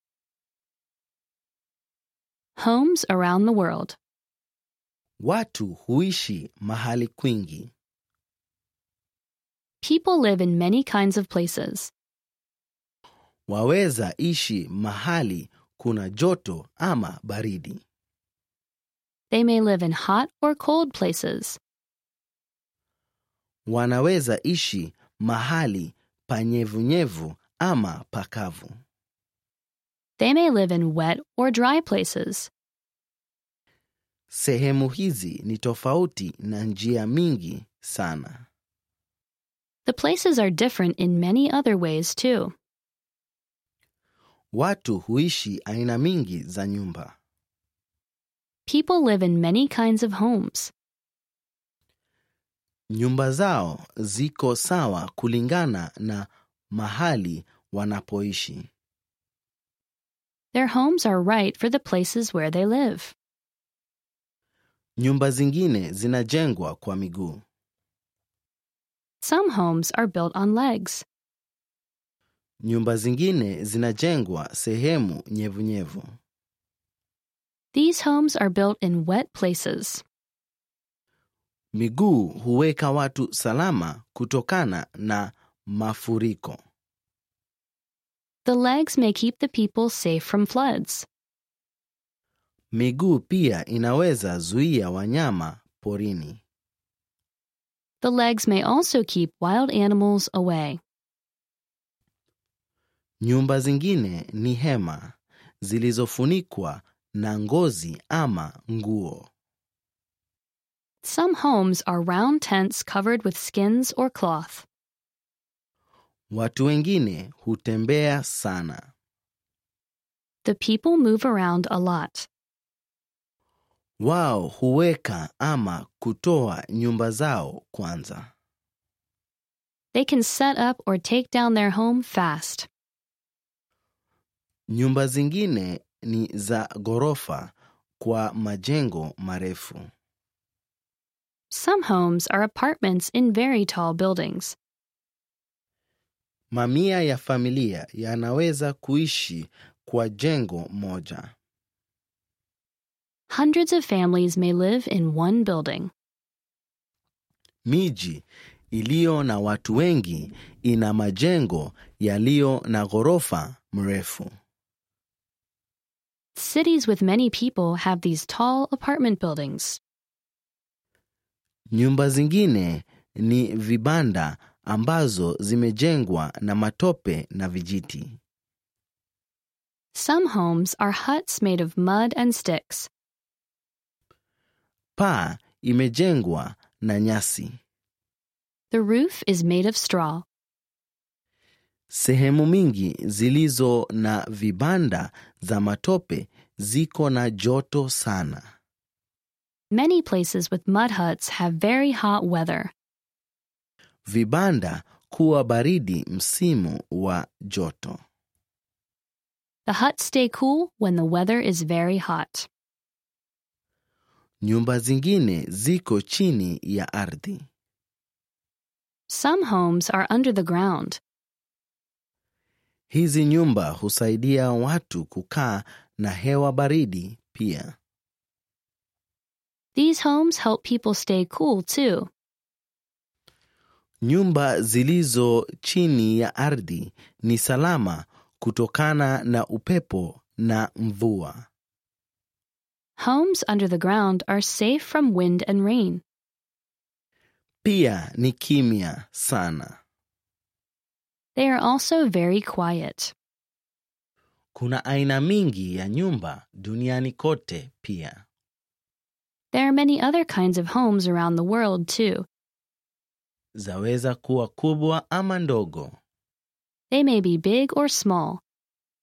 Homes around the world. Watu huishi mahali kwingi. People live in many kinds of places. Waweza ishi mahali kuna joto ama baridi. They may live in hot or cold places. Wanaweza ishi mahali panyevunyevu ama pakavu. They may live in wet or dry places. Sehemu hizi ni tofauti na njia mingi sana. The places are different in many other ways, too. Watu huishi aina mingi za nyumba. People live in many kinds of homes. Nyumba zao ziko sawa kulingana na mahali wanapoishi. Their homes are right for the places where they live. Nyumba zingine zinajengwa kwa miguu. Some homes are built on legs. Nyumba zingine zinajengwa sehemu nyevunyevu. These homes are built in wet places. Miguu huweka watu salama kutokana na mafuriko. The legs may keep the people safe from floods. Miguu pia inaweza zuia wanyama porini. The legs may also keep wild animals away. Nyumba zingine ni hema zilizofunikwa na ngozi ama nguo. Some homes are round tents covered with skins or cloth. Watu wengine hutembea sana. The people move around a lot. Wao huweka ama kutoa nyumba zao kwanza. They can set up or take down their home fast. Nyumba zingine ni za ghorofa kwa majengo marefu. Some homes are apartments in very tall buildings. Mamia ya familia yanaweza kuishi kwa jengo moja. Hundreds of families may live in one building. Miji iliyo na watu wengi ina majengo yaliyo na ghorofa mrefu. Cities with many people have these tall apartment buildings. Nyumba zingine ni vibanda ambazo zimejengwa na matope na vijiti. Some homes are huts made of mud and sticks. Paa imejengwa na nyasi. The roof is made of straw. Sehemu mingi zilizo na vibanda za matope ziko na joto sana. Many places with mud huts have very hot weather. Vibanda kuwa baridi msimu wa joto. The huts stay cool when the weather is very hot. Nyumba zingine ziko chini ya ardhi. Some homes are under the ground. Hizi nyumba husaidia watu kukaa na hewa baridi pia. These homes help people stay cool too. Nyumba zilizo chini ya ardhi ni salama kutokana na upepo na mvua. Homes under the ground are safe from wind and rain. Pia ni kimya sana. They are also very quiet. Kuna aina mingi ya nyumba duniani kote pia. There are many other kinds of homes around the world too. Zaweza kuwa kubwa ama ndogo. They may be big or small.